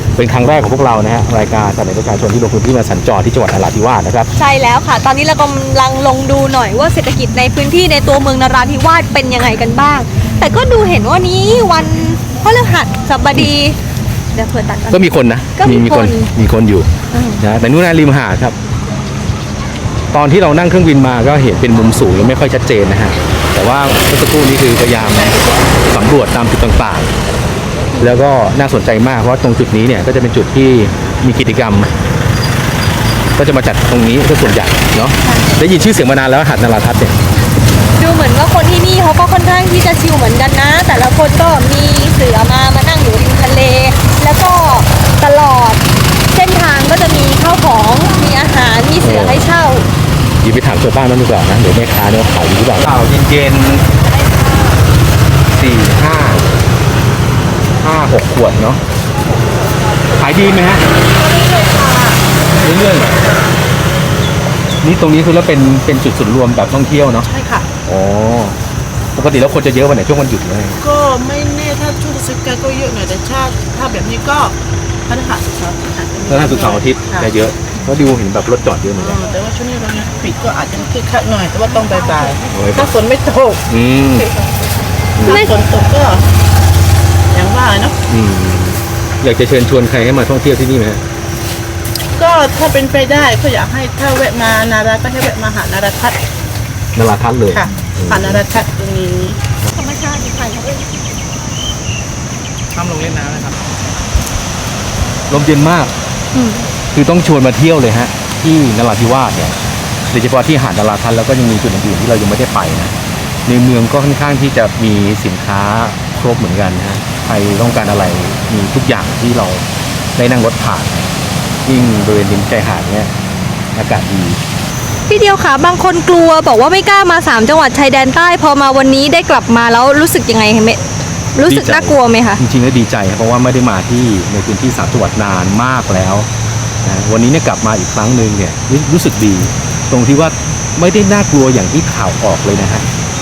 เป็นครั้งแรกของพวกเรานะฮะรายการสนับสนุนประชาชนที่ลงพื้นที่มาสัญจรที่จังหวัดนาราธิวาสนะครับ ใช่แล้วค่ะ ตอนนี้เรากำลังลงดูหน่อยว่าเศรษฐกิจในพื้นที่ในตัวเมืองนราธิวาสเป็นยังไงกันบ้าง แต่ก็ดูเห็นว่านี้วันพฤหัสบดีเดี๋ยวเผื่อตัดก่อนก็มีคนนะก็มีมีคนคนมีคนอยู่อืมนะแต่นู่นนะริมหาดครับ ตอนที่เรานั่งเครื่องบินมาก็เห็นเป็นมุมสูงยังไม่ค่อยชัดเจนนะฮะ แต่ว่าเมื่อสักครู่นี้คือพยายามสำรวจตามจุดต่างๆ แล้วก็น่าสนใจมากเพราะตรงจุดนี้เนี่ยก็จะเป็นจุดที่มีกิจกรรม ก็จะมาจัดตรงนี้ก็ส่วนใหญ่เนาะได้ยินชื่อเสียงมานานแล้วหาดนาราทัศน์เนี่ยดูเหมือนว่าคนที่นี่เขาก็ค่อนข้างที่จะชิลเหมือนกันนะ แต่ละคนก็มีเสือมามานั่งอยู่ริมทะเล แล้วก็ตลอดเส้นทางก็จะมีข้าวของมีอาหารมีเสือให้เช่า ยินไปถามชาว บ้านนั่นดีกว่านะเดี๋ยวแม่ค้าเนี่ยขายอยู่หรือเปล่าเปล่าเย็นๆสี่ห้าห้าหกขวดเนาะขายดีไหมฮะเรื่อยๆนี่ตรงนี้คือแล้วเป็นเป็นจุดศูนย์รวมแบบท่องเที่ยวเนาะใช่ค่ะอ๋อปกติแล้วคนจะเยอะวันไหนช่วงวันหยุดเลยก็ไม่แน่ถ้าช่วงเทศกาลก็เยอะหน่อยแต่ถ้าถ้าแบบนี้ก็พฤหัสศุกร์เสาร์อาทิตย์อาจจะมีแล้วถ้าสุกร์เสาร์อาทิตย์ค่จะเยอะ เพราะดิวเห็นแบบรถจอดเยอะเหมือนเอกันอแต่ว่าช่วงนี้เราเนี่ยปิดก็อาจจะคึกคักหน่อย แต่ว่าต้องบ่ายโอ้ยๆถ้าฝนไม่ตกอืมไม่ ถ้าฝนตกก็ อย่างว่าเนาะอืมอยากจะเชิญชวนใครให้มาท่องเที่ยวที่นี่ไหมฮะก็ถ้าเป็นไปได้ก็อยากให้ถ้าแวะมานาราก็ให้แวะมาหานาราทัศน์นาราทัศน์เลยค่ะหานาราทัศน์ตรงนี้ ธรรมชาติดีค่ะห้ามลงเล่นน้ำนะครับ ลมเย็นมากอืม คือต้องชวนมาเที่ยวเลยฮะที่นราธิวาสเนี่ยโดยเฉพาะที่หาดนราทัศน์แล้วก็ยังมีจุดอื่นๆที่เรายังไม่ได้ไปนะในเมืองก็ค่อนข้างที่จะมีสินค้าครบเหมือนกันนะฮะใครต้องการอะไรมีทุกอย่างที่เราได้นั่งรถผ่านยิ่งบริเวณริมชายหาดเนี่ยอากาศดีพี่เดียวค่ะบางคนกลัวบอกว่าไม่กล้ามาสามจังหวัดชายแดนใต้ พอมาวันนี้ได้กลับมาแล้วรู้สึกยังไงคะเมรู้สึกดีใจน่ากลัวไหมคะจริงๆก็ดีใจครับเพราะว่าไม่ได้มาที่ในพื้นที่สามจังหวัดนานมากแล้ว นะวันนี้เนี่ยกลับมาอีกครั้งหนึ่งเนี่ยรู้สึกดี ตรงที่ว่าไม่ได้น่ากลัวอย่างที่ข่าวออกเลยนะฮะ